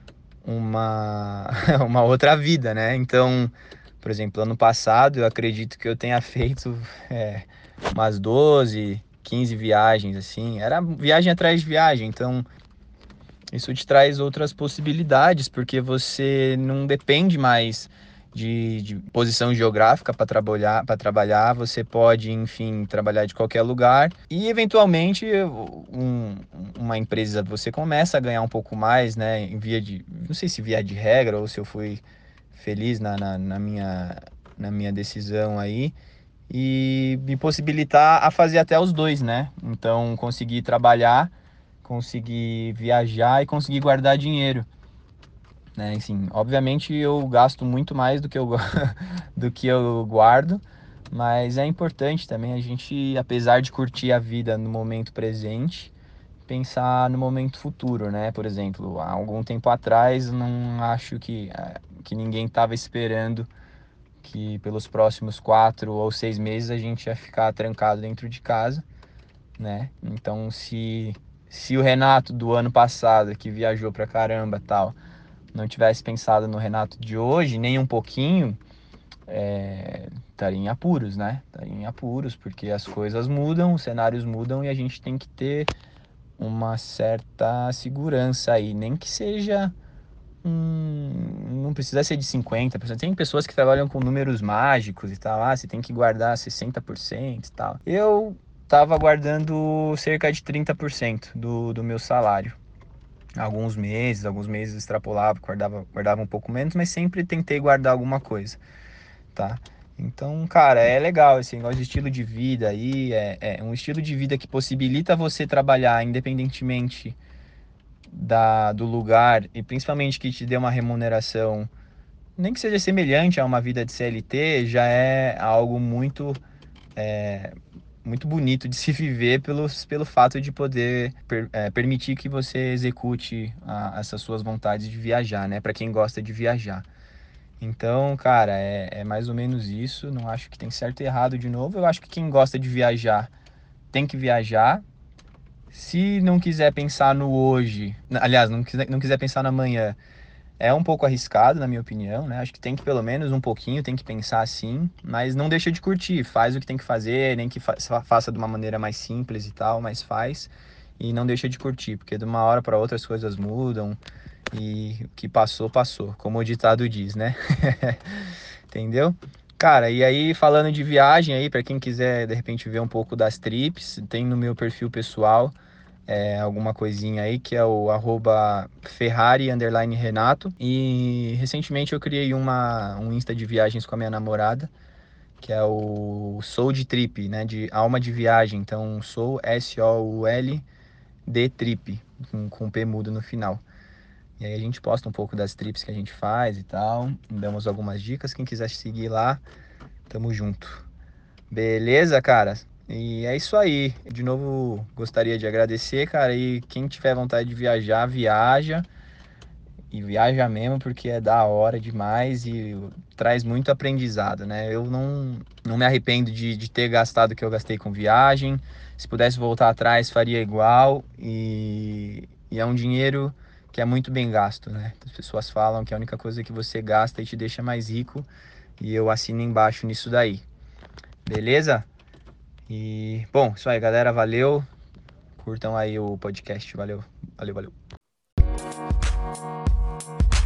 uma, uma outra vida, né? Então, por exemplo, ano passado eu acredito que eu tenha feito é, umas 12, 15 viagens, assim, era viagem atrás de viagem, então isso te traz outras possibilidades, porque você não depende mais de, de posição geográfica para trabalhar, para trabalhar, você pode, enfim, trabalhar de qualquer lugar e eventualmente um, uma empresa você começa a ganhar um pouco mais, né? Em via de, não sei se via de regra ou se eu fui feliz na, na, na minha na minha decisão aí e me possibilitar a fazer até os dois, né? Então conseguir trabalhar conseguir viajar e conseguir guardar dinheiro. Né? Assim, obviamente eu gasto muito mais do que eu, do que eu guardo, mas é importante também a gente, apesar de curtir a vida no momento presente, pensar no momento futuro, né? Por exemplo, há algum tempo atrás, não acho que, eh, que ninguém estava esperando que pelos próximos quatro ou seis meses a gente ia ficar trancado dentro de casa, né? Então, se se o Renato do ano passado, que viajou pra caramba tal, não tivesse pensado no Renato de hoje, nem um pouquinho, é, estaria em apuros, né? Estaria em apuros, porque as coisas mudam, os cenários mudam e a gente tem que ter uma certa segurança aí, nem que seja um, não precisa ser de 50%. Tem pessoas que trabalham com números mágicos e tal, ah, você tem que guardar 60% e tal. Eu estava guardando cerca de 30% do, do meu salário. Alguns meses, alguns meses extrapolava, guardava, guardava um pouco menos, mas sempre tentei guardar alguma coisa, tá? Então, cara, é legal esse negócio de estilo de vida aí, é, é um estilo de vida que possibilita você trabalhar independentemente da, do lugar e principalmente que te dê uma remuneração, nem que seja semelhante a uma vida de CLT, já é algo muito é, muito bonito de se viver pelos, pelo fato de poder per, é, permitir que você execute a, essas suas vontades de viajar, né? Para quem gosta de viajar. Então, cara, é, é, mais ou menos isso. Não acho que tem certo e errado de novo. Eu acho que quem gosta de viajar tem que viajar. Se não quiser pensar no hoje, aliás, não quiser, não quiser pensar no amanhã, é um pouco arriscado, na minha opinião, né? Acho que tem que pelo menos um pouquinho, tem que pensar assim, mas não deixa de curtir, faz o que tem que fazer, nem que fa faça de uma maneira mais simples e tal, mas faz e não deixa de curtir, porque de uma hora para outra as coisas mudam e o que passou, passou, como o ditado diz, né? Entendeu? Cara, e aí falando de viagem aí, para quem quiser de repente ver um pouco das trips, tem no meu perfil pessoal é, alguma coisinha aí, que é o arroba Ferrari Renato. E recentemente eu criei uma, um Insta de viagens com a minha namorada, que é o Soul de Trip, né? De alma de viagem. Então, Soul, S-O-U-L, D Trip, com, com P mudo no final. E aí a gente posta um pouco das trips que a gente faz e tal. Damos algumas dicas. Quem quiser seguir lá, tamo junto. Beleza, cara? E é isso aí. De novo, gostaria de agradecer, cara. E quem tiver vontade de viajar, viaja. E viaja mesmo, porque é da hora demais e traz muito aprendizado, né? Eu não, não me arrependo de, de ter gastado o que eu gastei com viagem. Se pudesse voltar atrás, faria igual. E, e é um dinheiro que é muito bem gasto, né? As pessoas falam que a única coisa que você gasta e te deixa mais rico, e eu assino embaixo nisso daí. Beleza? E bom, isso aí, galera, valeu. Curtam aí o podcast, valeu. Valeu, valeu.